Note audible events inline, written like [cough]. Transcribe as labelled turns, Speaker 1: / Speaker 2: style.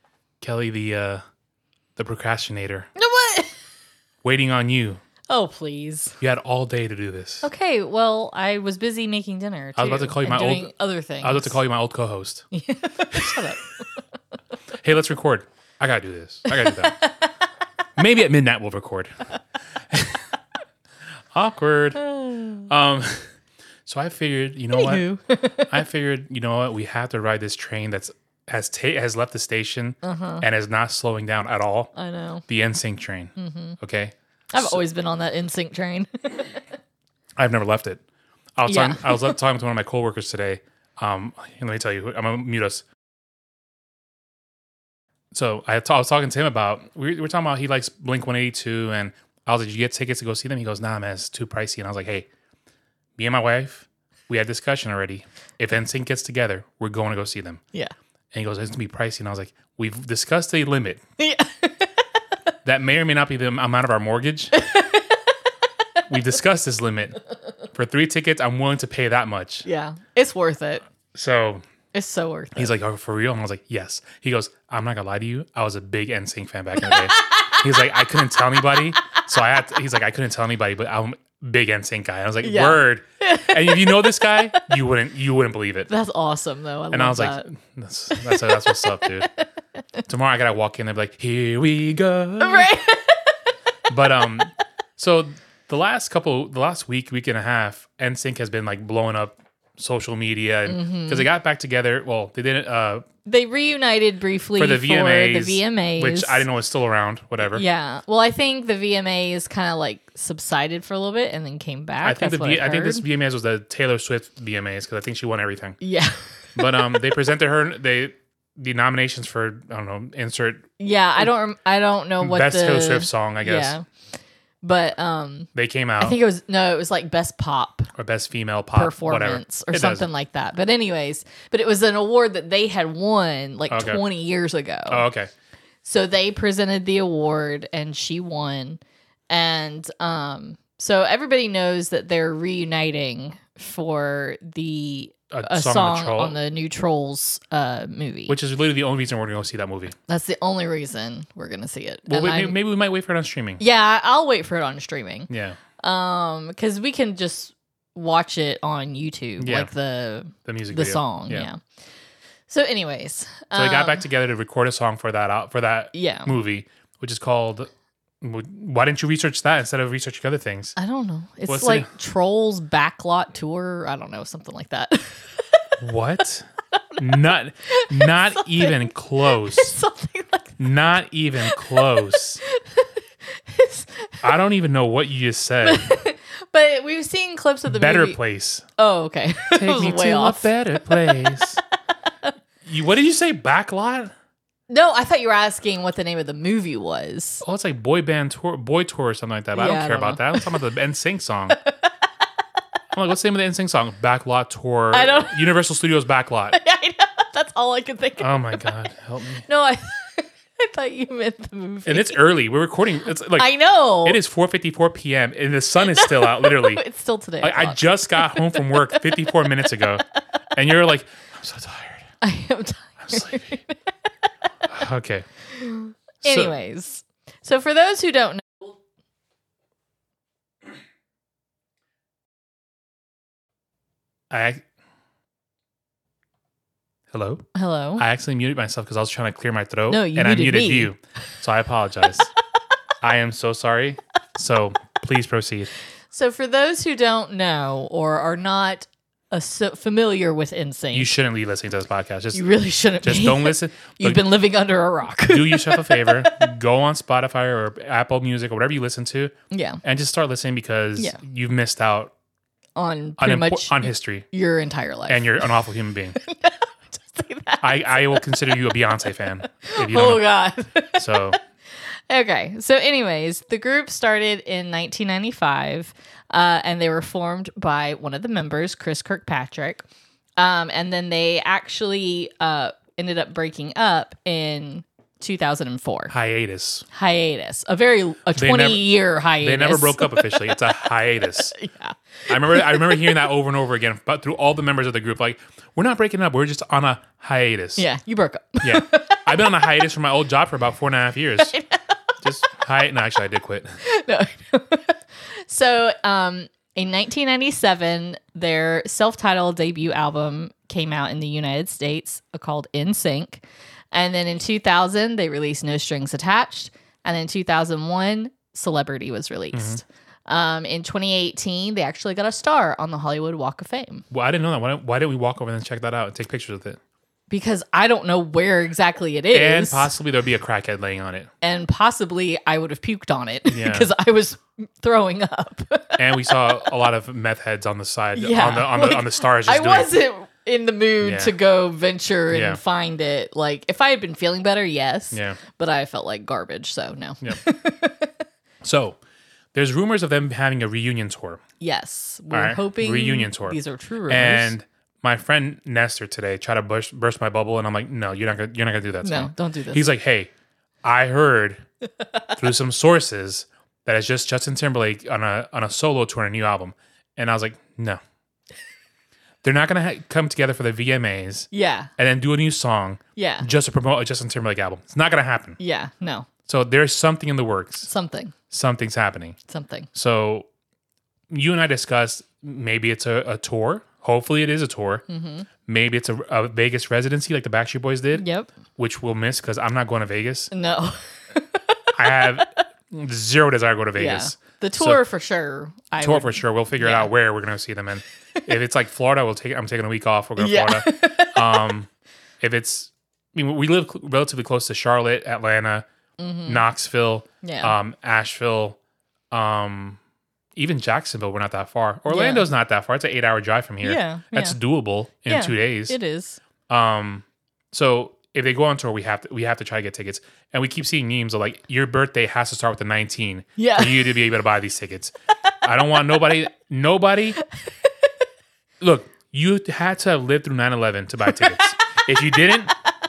Speaker 1: Kelly the uh, the procrastinator,
Speaker 2: No, what? [laughs]
Speaker 1: waiting on you.
Speaker 2: Oh, please.
Speaker 1: You had all day to do this.
Speaker 2: Okay, well, I was busy making dinner.
Speaker 1: I was about
Speaker 2: too,
Speaker 1: to call you
Speaker 2: and
Speaker 1: my old-
Speaker 2: doing other things.
Speaker 1: I was about to call you my old co-host.
Speaker 2: [laughs] Shut up.
Speaker 1: [laughs] Hey, let's record. I gotta do this. I gotta do that. Maybe at midnight we'll record.
Speaker 2: [laughs]
Speaker 1: [laughs]
Speaker 2: [sighs]
Speaker 1: Awkward. Um, [laughs] so I figured, you know what? I figured, you know what? We have to ride this train that's has ta- has left the station and is not slowing down at all.
Speaker 2: [laughs] I know.
Speaker 1: The NSYNC train. Okay,
Speaker 2: I've always been on that NSYNC train. [laughs]
Speaker 1: I've never left it. I was
Speaker 2: Yeah.
Speaker 1: talking, I was talking to one of my coworkers today. Um, and let me tell you, who- I'm gonna mute us. So I ta- I was talking to him about we were- we were talking about he likes Blink 182, and I was like, "Did you get tickets to go see them?" He goes, "Nah, man, it's too pricey." And I was like, "Hey, me and my wife, we had discussion already. If NSYNC gets together, we're going to go see them."
Speaker 2: yeah.
Speaker 1: And he goes, "It's gonna be pricey." And I was like, "We've discussed a limit.
Speaker 2: [laughs] Yeah.
Speaker 1: That may or may not be the amount of our mortgage. We've discussed this limit. For three tickets, I'm willing to pay that much."
Speaker 2: yeah. It's worth it.
Speaker 1: So
Speaker 2: It's so worth it.
Speaker 1: he's like, "Oh, for real?" And I was like, "Yes." He goes, "I'm not gonna lie to you. I was a big NSYNC fan back in the day." he's like, "I couldn't tell anybody, so I had." To, he's like, "I couldn't tell anybody, but I'm a big NSYNC guy." And I was like,
Speaker 2: Yeah.
Speaker 1: "Word." And if you know this guy, you wouldn't you wouldn't believe it.
Speaker 2: That's awesome, though. I
Speaker 1: And
Speaker 2: love
Speaker 1: I was
Speaker 2: that.
Speaker 1: like, [laughs] "That's that's, that's what's up, dude."
Speaker 2: [laughs]
Speaker 1: Tomorrow I gotta walk in and be like, "Here we go."
Speaker 2: right?
Speaker 1: [laughs] But um, so the last couple, the last week, week and a half, NSYNC has been like blowing up social media because
Speaker 2: Mm-hmm.
Speaker 1: they got back together. Well, they didn't. Uh,
Speaker 2: they reunited briefly
Speaker 1: for the VMAs,
Speaker 2: the VMAs.
Speaker 1: which I didn't know was still around. Whatever.
Speaker 2: Yeah. Well, I think the VMAs kind of like subsided for a little bit and then came back.
Speaker 1: I think
Speaker 2: That's
Speaker 1: the
Speaker 2: what
Speaker 1: v- I, think this
Speaker 2: heard.
Speaker 1: VMAs was the Taylor Swift VMAs because I think she won everything.
Speaker 2: Yeah. [laughs]
Speaker 1: But um, they presented her they the nominations for I don't know insert
Speaker 2: Yeah, I don't. rem- I don't know what
Speaker 1: best
Speaker 2: the
Speaker 1: Taylor Swift song I guess
Speaker 2: Yeah, but um,
Speaker 1: they came
Speaker 2: I
Speaker 1: out
Speaker 2: think it was no, it was like best pop
Speaker 1: or best female pop whatever
Speaker 2: performance or
Speaker 1: It doesn't.
Speaker 2: something like that. But anyways, but it was an award that they had won like
Speaker 1: Okay.
Speaker 2: 20 years ago.
Speaker 1: Oh okay.
Speaker 2: So they presented the award and she won. And um, so everybody knows that they're reuniting for the
Speaker 1: A,
Speaker 2: a
Speaker 1: song,
Speaker 2: song,
Speaker 1: on the troll,
Speaker 2: on the new Trolls uh, movie.
Speaker 1: which is literally the only reason we're gonna go see that movie.
Speaker 2: that's the only reason we're gonna see it.
Speaker 1: Well,
Speaker 2: And
Speaker 1: wait,
Speaker 2: I'm-
Speaker 1: maybe we might wait for it on streaming.
Speaker 2: yeah, I'll wait for it on streaming.
Speaker 1: Yeah,
Speaker 2: um because we can just watch it on youtube
Speaker 1: Yeah.
Speaker 2: like the
Speaker 1: the music.
Speaker 2: the
Speaker 1: video.
Speaker 2: song yeah. so anyways
Speaker 1: So they got back
Speaker 2: um,
Speaker 1: together to record a song for that out for that
Speaker 2: yeah
Speaker 1: movie, which is called. Why didn't you research that instead of researching other
Speaker 2: [laughs]
Speaker 1: things?
Speaker 2: i don't know it's
Speaker 1: What's the-
Speaker 2: like trolls backlot tour i don't know something like that [laughs]
Speaker 1: What? not not even
Speaker 2: [laughs]
Speaker 1: close.
Speaker 2: something like that.
Speaker 1: Not even
Speaker 2: [laughs]
Speaker 1: close. I don't even know what you just said.
Speaker 2: but we've seen clips of [laughs] the
Speaker 1: better
Speaker 2: movie.
Speaker 1: place.
Speaker 2: oh okay [laughs] It
Speaker 1: Take
Speaker 2: was
Speaker 1: me
Speaker 2: way
Speaker 1: to
Speaker 2: off. [laughs]
Speaker 1: a better place. you, what did you say? Backlot?
Speaker 2: no i thought you were asking what the name of the movie was [laughs]
Speaker 1: Oh, it's like boy band tour, boy tour or something like that. But I
Speaker 2: Yeah,
Speaker 1: don't
Speaker 2: I
Speaker 1: care
Speaker 2: don't
Speaker 1: about that. I'm talking about the NSYNC
Speaker 2: [laughs]
Speaker 1: song. I'm like, what's the name of the NSYNC song? Backlot tour.
Speaker 2: I don't- [laughs]
Speaker 1: Universal Studios Backlot.
Speaker 2: i know that's all i could think of
Speaker 1: Oh my god, help me!
Speaker 2: no i [laughs] i thought you meant the movie
Speaker 1: And it's early. We're recording. It's like
Speaker 2: i know
Speaker 1: It is 4:54 p.m. and the sun is still out. Literally,
Speaker 2: [laughs] it's still today
Speaker 1: I, I
Speaker 2: o'clock.
Speaker 1: just got home from work 54 minutes ago, and you're like, "I'm so tired.
Speaker 2: [laughs] [laughs] I am tired.
Speaker 1: I'm sleepy." okay. [laughs] So-
Speaker 2: Anyways, so for those who don't know,
Speaker 1: I hello.
Speaker 2: hello.
Speaker 1: I actually muted myself because I was trying to clear my throat.
Speaker 2: No, you
Speaker 1: and I
Speaker 2: muted
Speaker 1: muted
Speaker 2: me.
Speaker 1: you, so I apologize. I am so sorry. So please proceed.
Speaker 2: So for those who don't know or are not asso- familiar with NSYNC,
Speaker 1: You shouldn't be listening to this podcast. Just
Speaker 2: you really shouldn't.
Speaker 1: just
Speaker 2: be.
Speaker 1: don't listen.
Speaker 2: [laughs] You've
Speaker 1: Look,
Speaker 2: been living under a rock.
Speaker 1: do yourself a favor. Go on Spotify or Apple Music or whatever you listen to.
Speaker 2: [laughs] yeah,
Speaker 1: and just start listening because
Speaker 2: Yeah.
Speaker 1: you've missed out
Speaker 2: on
Speaker 1: on,
Speaker 2: pretty
Speaker 1: impor-
Speaker 2: much
Speaker 1: on history
Speaker 2: your entire life.
Speaker 1: and you're an awful human being.
Speaker 2: [laughs] Say
Speaker 1: [laughs]
Speaker 2: that.
Speaker 1: I, I will consider you a Beyonce fan if you don't
Speaker 2: [laughs] oh
Speaker 1: know.
Speaker 2: God.
Speaker 1: So
Speaker 2: okay. So, anyways, the group started in 1995, uh, and they were formed by one of the members, Chris Kirkpatrick, um, and then they actually uh, ended up breaking up in 2004.
Speaker 1: Hiatus.
Speaker 2: Hiatus. A very a 20
Speaker 1: never-
Speaker 2: year hiatus.
Speaker 1: They never broke up officially. It's a hiatus.
Speaker 2: [laughs] Yeah.
Speaker 1: I remember I remember hearing that over and over again, but through all the members of the group, like, we're not breaking up, we're just on a hiatus.
Speaker 2: Yeah, you broke up. [laughs]
Speaker 1: Yeah. I've been on a hiatus from my old job for about four and a half years. Just hi no, actually I did quit.
Speaker 2: No. [laughs] so, um, in 1997, their self-titled debut album came out in the United States uh, called In Sync, and then in 2000 they released No Strings Attached, and in 2001 Celebrity was released.
Speaker 1: Mm-hmm.
Speaker 2: Um, in 2018, they actually got a star on the Hollywood Walk of Fame
Speaker 1: Well, I didn't know that. Why, why didn't we walk over and check that out and take pictures with it?
Speaker 2: because I don't know where exactly it is,
Speaker 1: And possibly there'd be a crackhead laying on it.
Speaker 2: and possibly I would have puked on it [laughs]
Speaker 1: Yeah.
Speaker 2: because I was throwing up.
Speaker 1: And we saw a lot of meth heads on the side
Speaker 2: Yeah,
Speaker 1: on the on the
Speaker 2: like,
Speaker 1: on the stars just
Speaker 2: I
Speaker 1: doing
Speaker 2: wasn't in the mood
Speaker 1: Yeah.
Speaker 2: to go venture and
Speaker 1: Yeah.
Speaker 2: find it. Like if I had been feeling better, yes.
Speaker 1: Yeah.
Speaker 2: But I felt like garbage, so no.
Speaker 1: So there's rumors of them having a reunion tour.
Speaker 2: Yes. We're
Speaker 1: All right.
Speaker 2: hoping
Speaker 1: Reunion tour.
Speaker 2: These are true rumors.
Speaker 1: And my friend Nestor today tried to burst, burst my bubble, and I'm like, no, you're not gonna, you're not gonna do that. To
Speaker 2: no,
Speaker 1: me.
Speaker 2: don't do this.
Speaker 1: He's like, hey, I heard through some sources that it's just Justin Timberlake on a on a solo tour and a new album, and I was like, no, they're not gonna ha- come together for the VMAs
Speaker 2: yeah.
Speaker 1: and then do a new song
Speaker 2: Yeah.
Speaker 1: just to promote a Justin Timberlake album. It's not gonna happen.
Speaker 2: Yeah. No.
Speaker 1: So there's something in the works.
Speaker 2: Something.
Speaker 1: Something's happening.
Speaker 2: Something.
Speaker 1: So you and I discussed maybe it's a, a tour. Hopefully it is a tour. Maybe it's a, a Vegas residency like the Backstreet Boys did,
Speaker 2: Yep.
Speaker 1: which we'll miss because I'm not going to Vegas.
Speaker 2: No.
Speaker 1: I have [laughs] zero desire to go to Vegas.
Speaker 2: [laughs] Yeah. The tour for sure. I
Speaker 1: Tour
Speaker 2: would-
Speaker 1: for sure. We'll figure
Speaker 2: yeah.
Speaker 1: it out where we're going to see them
Speaker 2: [laughs]
Speaker 1: in. if it's like Florida, we'll take. I'm taking a week off. We're going to
Speaker 2: Yeah.
Speaker 1: Florida. Um, if it's, I mean, we live cl- relatively close to Charlotte, Atlanta, Knoxville,
Speaker 2: Mm-hmm. Yeah.
Speaker 1: um, Asheville, um, even Jacksonville. We're not that far. Orlando's not that far. It's an eight-hour drive from here.
Speaker 2: Yeah,
Speaker 1: that's
Speaker 2: yeah.
Speaker 1: doable in
Speaker 2: Yeah,
Speaker 1: two days.
Speaker 2: it is.
Speaker 1: Um, so if they go on tour, we have to we have to try to get tickets. And we keep seeing memes of like your birthday has to start with the 19
Speaker 2: Yeah.
Speaker 1: for you to be able to buy these tickets. I don't want nobody nobody Look, you had to have lived through 9/11 to buy tickets. if you didn't,